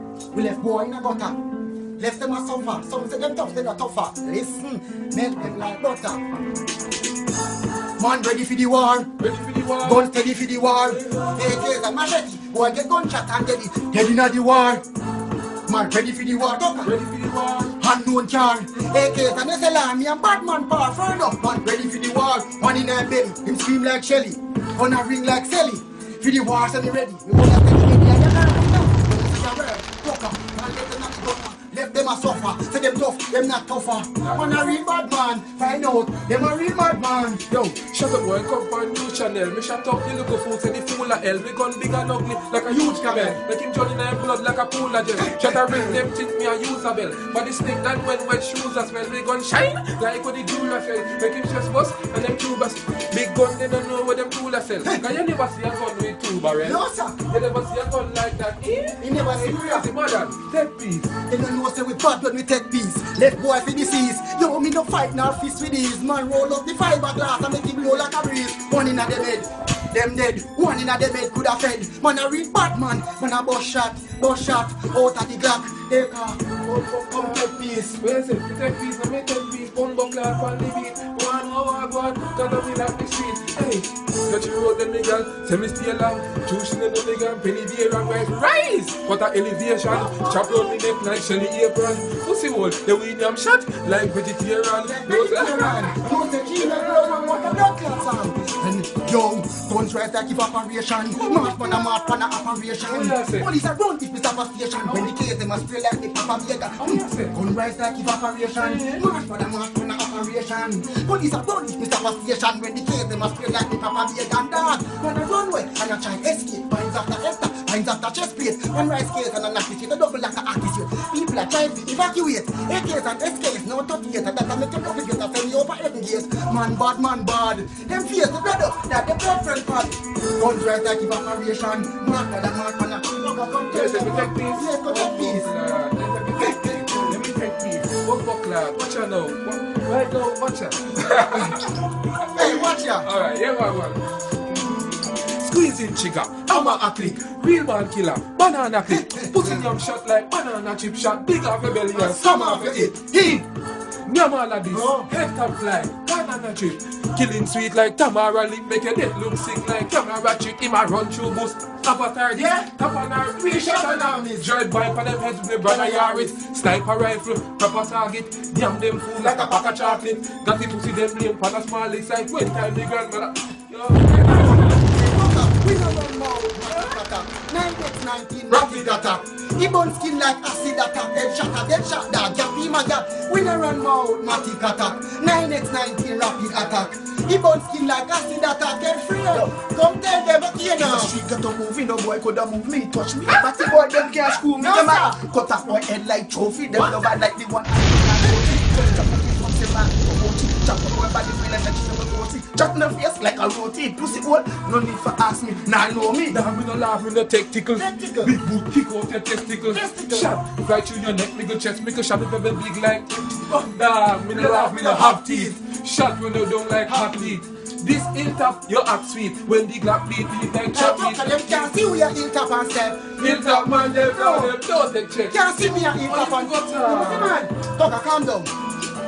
We left boy in a gutter. Left them a suffer. Some say them tough, they not tougher. Listen, melt them like butter. Man ready for the war. Ready for the war? Gun steady for the war. AKs and machete. Boy get gunshot and dead it. Dead inna the war. Man ready for the war. Tucker. Ready for the war? Unknown car, AKs and SLR, me and Batman par Further up, man ready for the war. One in her belly, him scream like Shelly, on a ring like Sally. For the war, so me ready. Me wanna take it and you know, Fuck up, man, let them not go up. Left them a suffer, say them tough, them not tougher. Man a real bad man, find out, them a real bad man. Yo, shut up boy, come for a new channel. Me shut up, you look a fool, say the fool of hell. Me gun big and ugly, like a huge camel. Make him join in my blood like a pool of gel. Shut a ring, them think me a usable. But this thing that when wet shoes as well. Me gun shine, like what the Duracell. Make him just bust, and them two tubers. Big gun, they don't know what them tool sell. Cause you never see a gun with two barrels. No sir, You never see a gun like that. Eh? you never see Crazy that. mother, take peace. They don't know say we bad when we take peace. Left boy for seas. Yo, me no fight nor fist with these. Man roll up the fiberglass and make it blow like a breeze. One in a them head, them dead. One in a them head could have fed. Man a real bad man. A bus shot, bus shot out of the Glock. They car, come, come, come take peace. Where is it? We take peace and make take peace. One buckler on the beat. One hour, one, cause we like the street. Hey, got you road the nigga. Say me stay along. Juicing in the nigga. Penny beer and rise. Rise! What a elevation. Chop round me neck like Shelly apron. Pussy hole. The way them shot. Like vegetarian. Vegetarian, guns rise like if operation. March man a march man a operation. Police a run if it's a station. When the case them a spray like the Papa Vega. Gun rise like if operation. March man a march man a operation. Police a run if it's a station. When the case them a spray like the Papa Vega. And dog, man a runway and a try escape. Binds after Esther, binds after chest plate. One rise case and a knock it a double like a are trying to evacuate. AKs and SKs, no 38. And that a make them up against a send over heaven gates. Man bad, man bad. Them face the brother, that the blood friend. Guns rise like evaporation. Mark by the mark man a Yes, let me take peace. Yes, go take peace. Let me take peace. Let me take peace. One buckler. Watch out now. Right now, watch out. Hey, watch ya. Alright, yeah, man, man. Squeezing trigger, I'm a click, real man killer, banana click, pussy yum shot like banana chip shot, big off rebellion, some off it, him, Nyam all of this, Oh. head top fly, banana chip, killing sweet like Tamara lip, make your dead look sick like camera trick, him a run through boost, avatar, yeah, top on her, three shot on her, miss, drive by for them heads with the brother Yaris, sniper rifle, proper target, damn them fool like a pack of chocolate, got pussy them blame for the small like when time the grandmother, yo, We no run mouth, 9 rapid attack. He burn skin like acid attack. Dead shot, dead shot, dog. Gap him a gap. We no run mouth, matic attack. 9x19 rapid attack. He burn skin like acid attack. Get free. Come tell them what you know. Street got a movie, no boy coulda move me, touch me. But the boy them can't screw me. No, cut off boy head like trophy. Them bad like the one. Chop Chop up boy body feel like a chicken roti. Chop no face like a roti. Pussy hole, no need for ask me. Nah know me. Nah, me no laugh, no take tickle. Testicle. Big boot kick out your testicle. Testicle. Shot right through your neck, me go chest, me go shot it very big like. Nah, me no laugh, me no have teeth. Shot when you don't like hot teeth. This in top, your act sweet. When the glock beat, beat like chop to them can't see we you in top and step. In top, man, they blow them, don't take check. Can't see me in top and What, step. uh, You see man? Talk calm down.